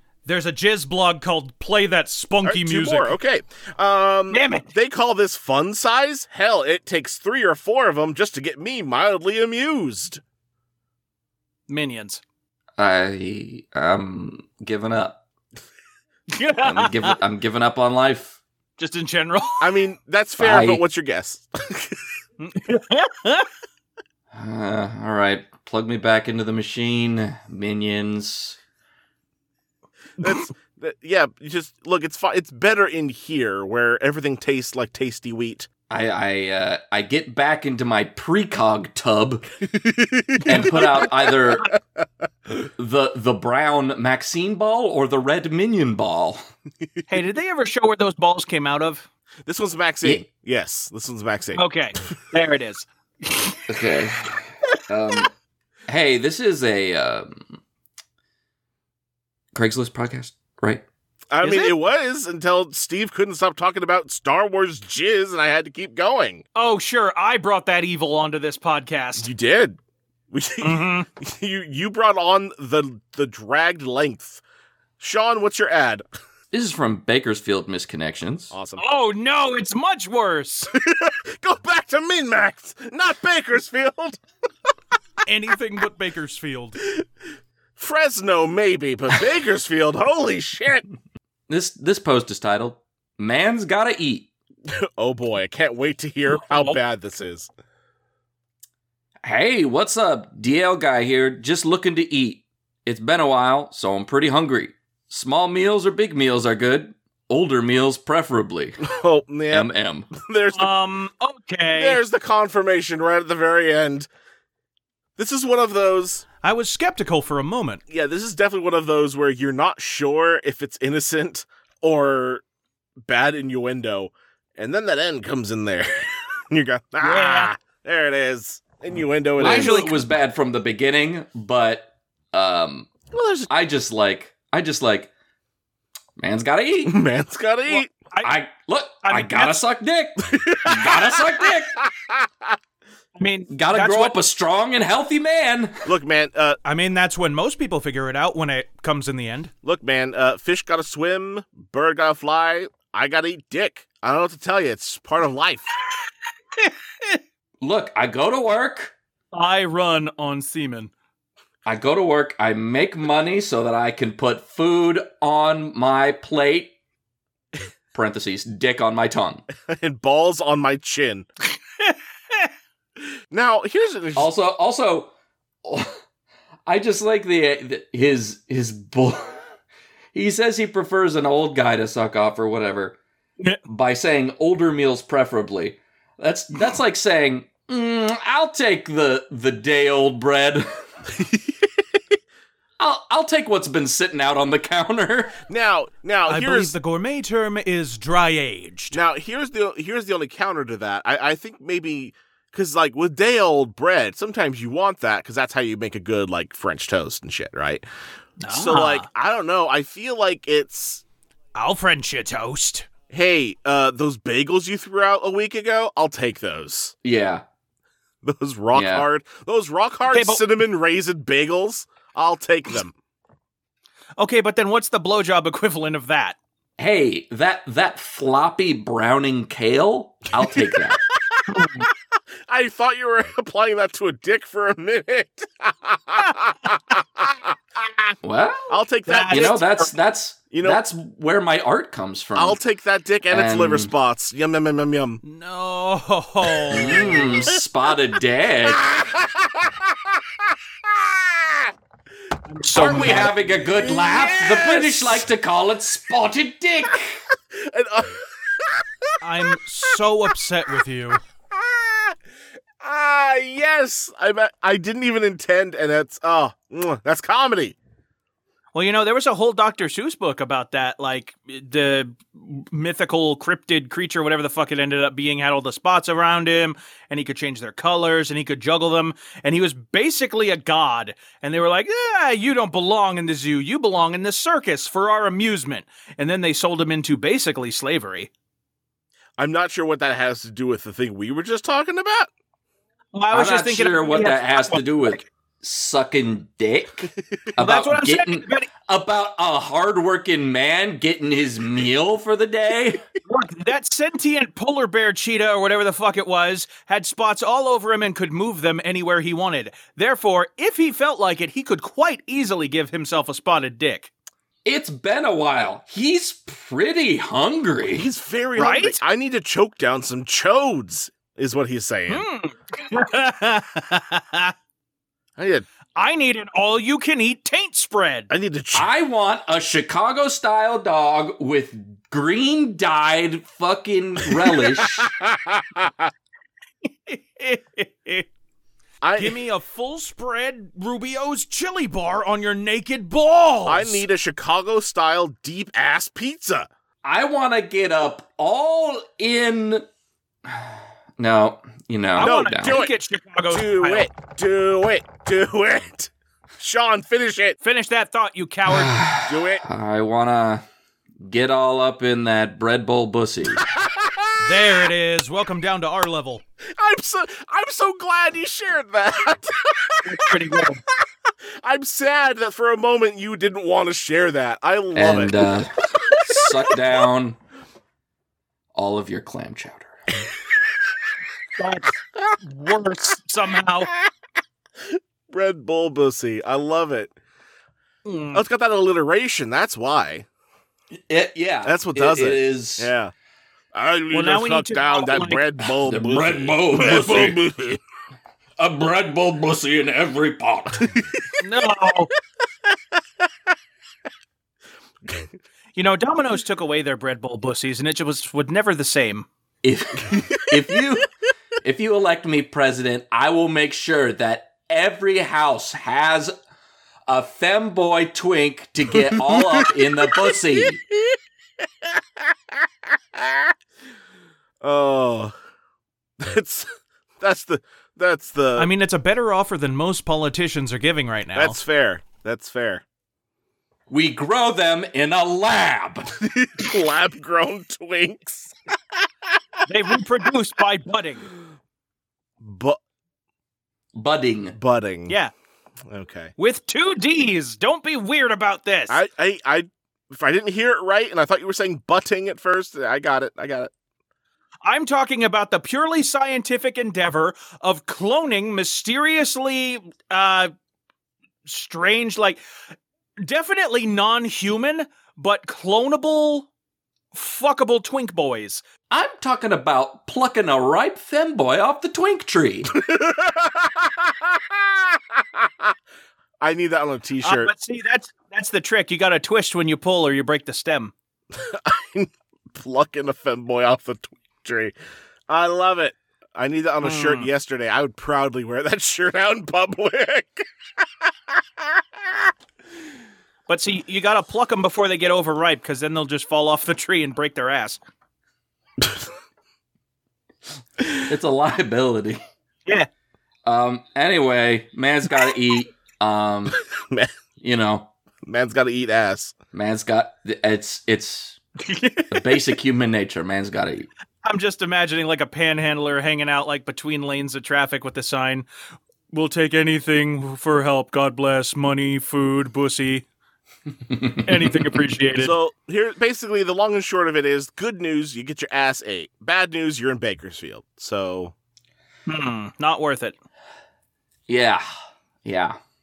There's a jizz blog called "Play That All Spunky right, two Music." more. Okay. Um, Damn it! They call this fun size? Hell, it takes three or four of them just to get me mildly amused. Minions. I am giving up. I'm, giv I'm giving up on life. Just in general. I mean, that's fair, Bye. but what's your guess? Uh, all right, plug me back into the machine, minions. That's that- yeah. You just look. It's fine. It's better in here where everything tastes like tasty wheat. I I uh, I get back into my precog tub and put out either the the brown Maxine ball or the red minion ball. hey, did they ever show where those balls came out of? This one's Maxine. Yes, this one's Maxine. Okay, there it is. Okay. Um, hey, this is a um, Craigslist podcast, right? I Is mean, it? it? was until Steve couldn't stop talking about Star Wars jizz, and I had to keep going. Oh, sure, I brought that evil onto this podcast. You did. We, Mhm. you you brought on the the dragged length. Sean, what's your ad? This is from Bakersfield Misconnections. Awesome. Oh no, it's much worse. Go back to Minmax, not Bakersfield. Anything but Bakersfield. Fresno, maybe, but Bakersfield, holy shit. This this post is titled "Man's Gotta Eat." Oh boy, I can't wait to hear how bad this is. Hey, what's up? DL guy here, just looking to eat. It's been a while, so I'm pretty hungry. Small meals or big meals are good. Older meals preferably. Oh, yeah. MM. There's the, Um. Okay. there's the confirmation right at the very end. This is one of those. I was skeptical for a moment. Yeah, this is definitely one of those where you're not sure if it's innocent or bad innuendo, and then that end comes in there. and you go, ah, Yeah. there it is. Innuendo it I is. knew it was bad from the beginning, but um well, there's I just like I just like man's gotta eat. man's gotta eat. I look, I I, mean, gotta that's- suck dick. gotta suck dick. I mean, Gotta that's grow what- up a strong and healthy man. Look, man, uh, I mean, that's when most people figure it out when it comes in the end. Look, man, uh, fish gotta swim, bird gotta fly, I gotta eat dick. I don't know what to tell you. It's part of life. Look, I go to work. I run on semen. I go to work, I make money so that I can put food on my plate. Parentheses, dick on my tongue. and balls on my chin. now, here's an interesting. Also, also, I just like the, the his his bull. He says he prefers an old guy to suck off or whatever Yeah. by saying older meals preferably. That's that's like saying "Mm, I'll take the the day old bread. I'll I'll take what's been sitting out on the counter. Now, now I believe here's the gourmet term is dry aged. now here's the here's the only counter to that. I, I think maybe because like with day old bread, sometimes you want that because that's how you make a good like French toast and shit, right? So Ah. like I don't know. I feel like it's I'll French your toast. hey uh, those bagels you threw out a week ago. I'll take those. Yeah. Those rock Yeah. hard, those rock hard Okay, but- cinnamon raisin bagels. I'll take them. Okay, but then what's the blowjob equivalent of that? Hey, that that floppy browning kale, I'll take that. I thought you were applying that to a dick for a minute. well, I'll take that. That- you dick. know that's that's You you know- know that's where my art comes from. I'll take that dick and its liver Um, spots. Yum yum yum yum yum. No. Mm, spotted dick. so Aren't we having a good laugh? The British like to call it spotted dick. And, uh, I'm so upset with you. ah yes, I bet I didn't even intend, and that's oh, mwah, that's ah, comedy. Well, you know, there was a whole Dr. Seuss book about that, like the mythical cryptid creature, whatever the fuck it ended up being, had all the spots around him, and he could change their colors, and he could juggle them, and he was basically a god. And they were like, "Yeah, you don't belong in the zoo. You belong in the circus for our amusement." And then they sold him into basically slavery. I'm not sure what that has to do with the thing we were just talking about. Well, I I'm was not just thinking sure what that has to do with Well, sucking dick. about that's what I'm getting saying. But about a hardworking man getting his meal for the day. Look, that sentient polar bear cheetah or whatever the fuck it was had spots all over him and could move them anywhere he wanted. Therefore, if he felt like it, he could quite easily give himself a spotted dick. It's been a while. He's pretty hungry. He's very Right? hungry. I need to choke down some chodes, is what he's saying. I need, I need an all you can eat taint spread. I need to. Ch- I want a Chicago style dog with green dyed fucking relish. I, Give me a full spread Rubio's chili bar on your naked balls. I need a Chicago style deep ass pizza. I want to get up all in. No, you know. I No, want to do take it, Chicago. Do style. it. Do it. Do it. Sean, finish it. Finish that thought, you coward. Do it. I want to get all up in that bread bowl bussy. there it is. Welcome down to our level. I'm so I'm so glad you shared that. Pretty good. I'm sad that for a moment you didn't want to share that. I love and it. uh, suck down all of your clam chowder. That's worse somehow. Red Bull Bussy. I love it. Mm. Oh, it's got that alliteration. That's why. It, yeah, That's what does it. It is Yeah. I need Well, now we to suck need to down talk that like- bread bowl. The Bussy. Bread Bowl Bread Bussy. Bowl Bussy. a bread bowl bussy in every pot. No. you know, Domino's took away their bread bowl bussies, and it was was never the same. if if you if you elect me president, I will make sure that every house has a femboy twink to get all up in the bussy. Oh. That's that's the that's the I mean, it's a better offer than most politicians are giving right now. that's fair. That's fair. We grow them in a lab. Lab grown twinks. they reproduce by budding. Bu- Budding. budding. Yeah, Okay. with two D's. Don't be weird about this. I, I, I, if I didn't hear it right, and I thought you were saying butting at first, I got it. I got it. I'm talking about the purely scientific endeavor of cloning mysteriously uh strange like definitely non-human but clonable fuckable twink boys. I'm talking about plucking a ripe femboy off the twink tree. I need that on a Uh, t-shirt. but see that's that's the trick. You got to twist when you pull or you break the stem. Plucking a femboy off the tw- tree. I love it. I need that on a shirt Mm. yesterday. I would proudly wear that shirt out in public. But see you got to pluck them before they get overripe cuz then they'll just fall off the tree and break their ass. It's a liability. Yeah. Um. Anyway, man's got to eat. Um. Man. You know, Man's got to eat ass. man's got. It's it's the basic human nature. Man's got to eat. I'm just imagining like a panhandler hanging out like between lanes of traffic with the sign, "We'll take anything for help. God bless. Money, food, bussy, anything appreciated." So here, basically, the long and short of it is: good news, you get your ass ate. Bad news, you're in Bakersfield. So Hmm, not worth it. Yeah. Yeah.